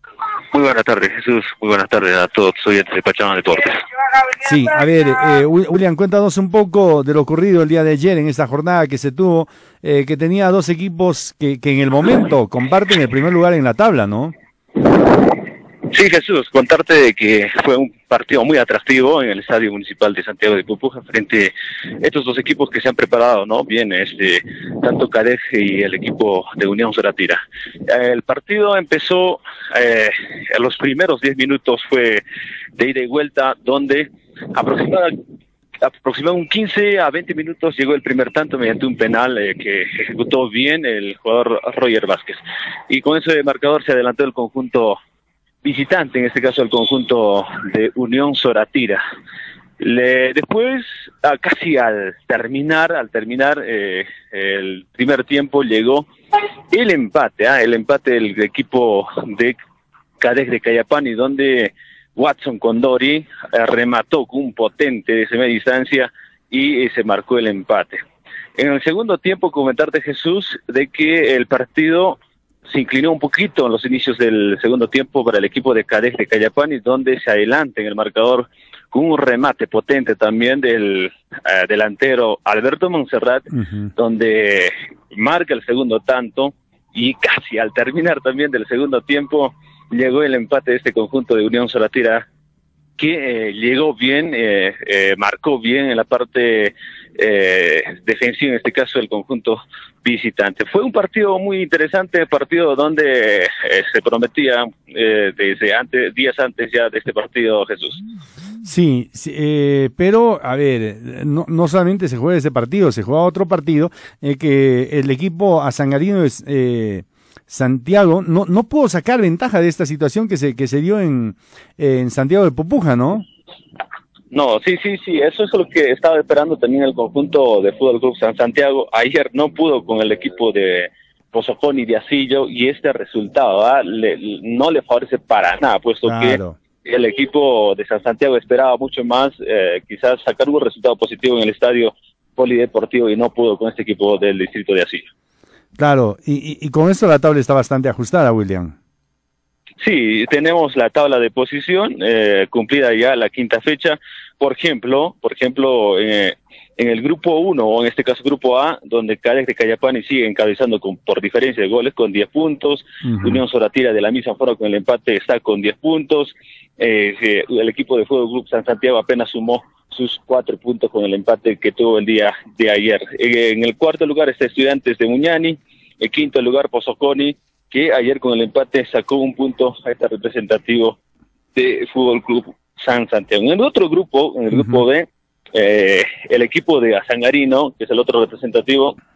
Muy buenas tardes, Jesús. Muy buenas tardes a todos. Soy de Pachama Deportes. Sí, a ver, eh, William, cuéntanos un poco de lo ocurrido el día de ayer en esta jornada que se tuvo, eh, que tenía dos equipos que, que en el momento comparten el primer lugar en la tabla, ¿no? Sí, Jesús, contarte de que fue un partido muy atractivo en el Estadio Municipal de Santiago de Pupuja frente a estos dos equipos que se han preparado, ¿no? Bien, este, tanto Cadej y el equipo de Unión Soratira. El partido empezó, eh, a los primeros 10 minutos fue de ida y vuelta, donde aproximadamente aproximadamente un 15 a 20 minutos llegó el primer tanto mediante un penal eh, que ejecutó bien el jugador Roger Vázquez. Y con ese marcador se adelantó el conjunto visitante, en este caso el conjunto de Unión Soratira. Le, después, casi al terminar, al terminar eh, el primer tiempo, llegó el empate, ah, el empate del equipo de Cadez de Cayapani, donde Watson Condori eh, remató con un potente de media distancia y eh, se marcó el empate. En el segundo tiempo, comentarte Jesús de que el partido se inclinó un poquito en los inicios del segundo tiempo para el equipo de Cadej de Cayapani, donde se adelanta en el marcador con un remate potente también del eh, delantero Alberto Monserrat, donde marca el segundo tanto y casi al terminar también del segundo tiempo llegó el empate de este conjunto de Unión Solatira que eh, llegó bien, eh, eh, marcó bien en la parte defensiva, en este caso el conjunto visitante. Fue un partido muy interesante, partido donde se prometía desde antes, días antes ya de este partido, Jesús. Sí, pero a ver, no, no solamente se juega ese partido, se juega otro partido que el equipo asangarino es Santiago no, no pudo sacar ventaja de esta situación que se, que se dio en, en Santiago de Popuja, ¿no? No, sí, sí, sí, eso es lo que estaba esperando también el conjunto de Fútbol Club San Santiago. Ayer no pudo con el equipo de Pozocón y de Asillo y este resultado ¿ah? no le favorece para nada, puesto que el equipo de San Santiago esperaba mucho más, eh, quizás sacar un resultado positivo en el estadio polideportivo y no pudo con este equipo del distrito de Asillo. Claro, y, y, con esto la tabla está bastante ajustada, William. Sí, tenemos la tabla de posición eh, cumplida ya la quinta fecha. Por ejemplo, por ejemplo, eh, en el grupo 1, o en este caso grupo A, donde Cádiz de Cayapani sigue encabezando con, por diferencia de goles con 10 puntos, Unión Soratira de la misma forma con el empate está con 10 puntos, eh, el equipo de Fútbol Club San Santiago apenas sumó sus cuatro puntos con el empate que tuvo el día de ayer. En el cuarto lugar está Estudiantes de Muñani, el quinto lugar Pozoconi, que ayer con el empate sacó un punto a este representativo de Fútbol Club San Santiago. En el otro grupo, en el grupo B, eh, el equipo de Azangarino, que es el otro representativo,